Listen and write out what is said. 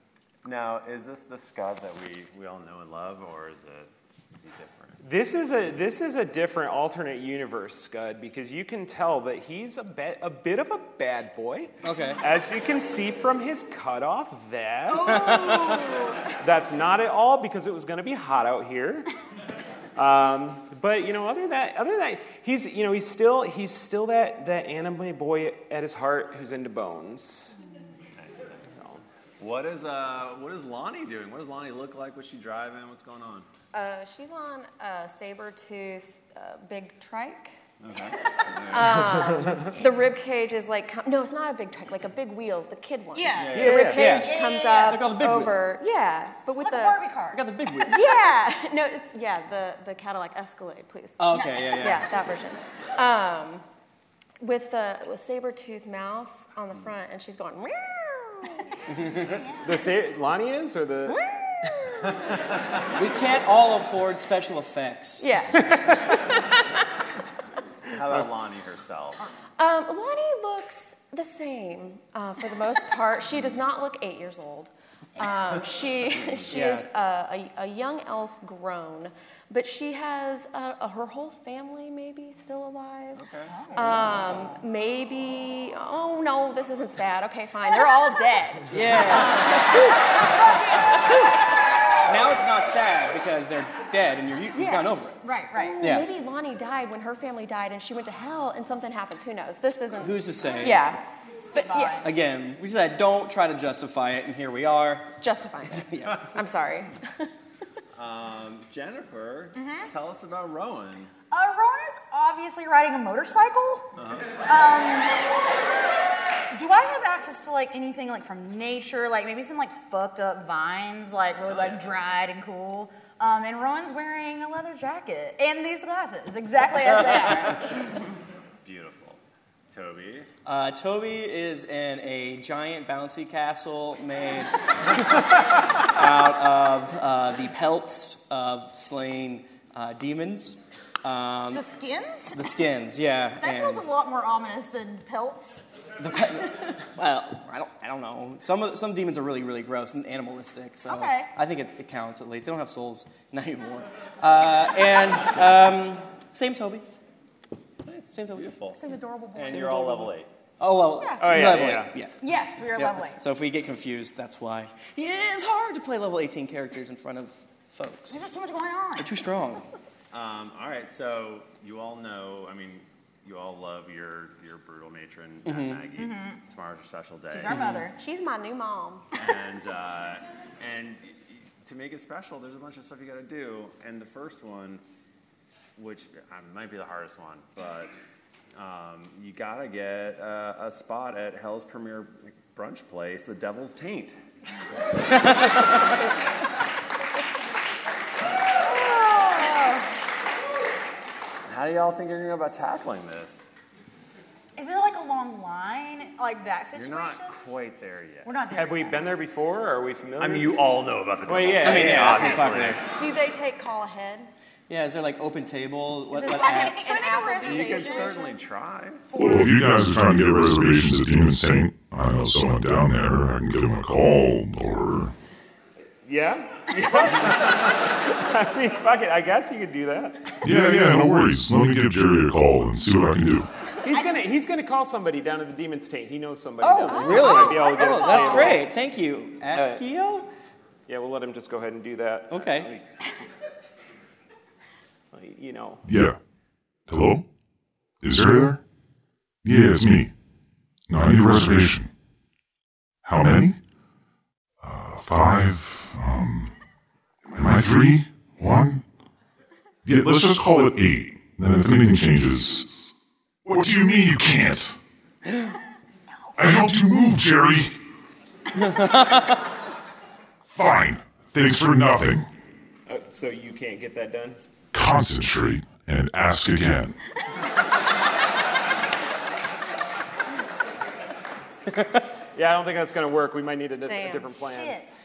Now, is this the Scud that we, we all know and love, or is it is he different? This is a this is a different alternate universe, Scud, because you can tell that he's a bit a bit of a bad boy. Okay. As you can see from his cutoff vest. That's not at all because it was going to be hot out here. Um, but you know, other than that, other than that, he's you know he's still he's still that that anime boy at his heart who's into bones. What is uh what is Lonnie doing? What does Lonnie look like? What's she driving? What's going on? Uh, she's on a saber tooth uh, big trike. Okay. Um, the rib cage is like com- no, it's not a big trike, like a big wheels, the kid one. Yeah. The Yeah, rib yeah, cage yeah. comes Yeah, yeah, yeah. up Like all the big over. Yeah, but with Like the a Barbie car. I got the big wheel. yeah, no, it's, yeah, the the Cadillac Escalade, please. Oh, okay, yeah, yeah. Yeah, that version. Um, with the with saber tooth mouth on the front, and she's going. The sa- Lonnie is or the We can't all afford special effects. Yeah. How about Lonnie herself? Um, Lonnie looks the same uh, for the most part. She does not look eight years old. Um, she she Yeah. is a, a, a young elf grown, but she has uh, uh, her whole family maybe still alive. Okay. Um, maybe. Oh no, this isn't sad. Okay, fine. They're all dead. Now it's not sad because they're dead and you're, you've Yeah. gone over it. Right, right. Ooh, Yeah. Maybe Lonnie died when her family died, and she went to hell, and something happens. Who knows? This isn't. Who's to say? Yeah. But yeah, Again, we said don't try to justify it, and here we are. justifying it. I'm sorry. Um, Jennifer, tell us about Rowan. Uh, Rona's obviously riding a motorcycle. Uh-huh. Um, do I have access to like anything like from nature, like maybe some like fucked up vines, like Oh, really like dried and cool? Um, and Rowan's wearing a leather jacket and these glasses, exactly as they are. Beautiful. Toby. Uh, Toby is in a giant bouncy castle made out of uh, the pelts of slain uh, demons. Um, the skins? the skins, yeah. That feels a lot more ominous than pelts. Well, I don't, I don't know. Some of, some demons are really, really gross and animalistic. So Okay. I think it, it counts at least. They don't have souls, not anymore. Uh, and um, same Toby. Nice, same Toby. Beautiful. Some adorable boy. And you're all level eight. Oh well. Yeah. Oh, yeah, level yeah, eight, yeah. Yes, we are Yeah. leveling. So if we get confused, that's why. Yeah, it's hard to play level 18 characters in front of folks. There's just too much going on. They're too strong. Um, all right, so you all know, I mean, you all love your your brutal matron, Mad Mhm. Maggie. Mhm. Tomorrow's her special day. She's our mother. She's my new mom. and uh, and y- y- to make it special, there's a bunch of stuff you got to do. And the first one, which uh, might be the hardest one, but Um, you gotta get uh, a spot at Hell's premier brunch place, The Devil's Taint. How do y'all think you're gonna go about tackling this? Is there like a long line like that situation? You're not quite there yet. We're not there. Have we been there before? Or are we familiar? I mean, you all know about the Well, Devil's yeah, Taint. yeah, yeah, that's what's obviously. Do they take call ahead? Yeah, is there like open table? What, Is it what like an- apps? an Applebee's? You can certainly try. Well, if you guys are trying to get reservations at Demon Saint, I know someone down there. I can give him a call, or Yeah. I mean, fuck it. I guess you could do that. yeah, yeah, no worries. Let me give Jerry a call and see what I can do. He's gonna he's gonna call somebody down at the Demon's Taint. He knows somebody. Oh, down there. really? Might be able to get us Oh, a that's table. great. Thank you. Uh, Akio? Yeah, we'll let him just go ahead and do that. Okay. Well, he- You know. Yeah. Hello? Is Jerry there? Yeah, it's me. No, I need a reservation. How many? Uh, five. Um, am I three? One? Yeah, let's just call it eight. Then if anything changes. What do you mean you can't? I helped you move, Jerry! Fine. Thanks for nothing. Uh, so you can't get that done. Concentrate and ask again. Yeah, I don't think that's gonna work. We might need a, di- a Damn. different plan.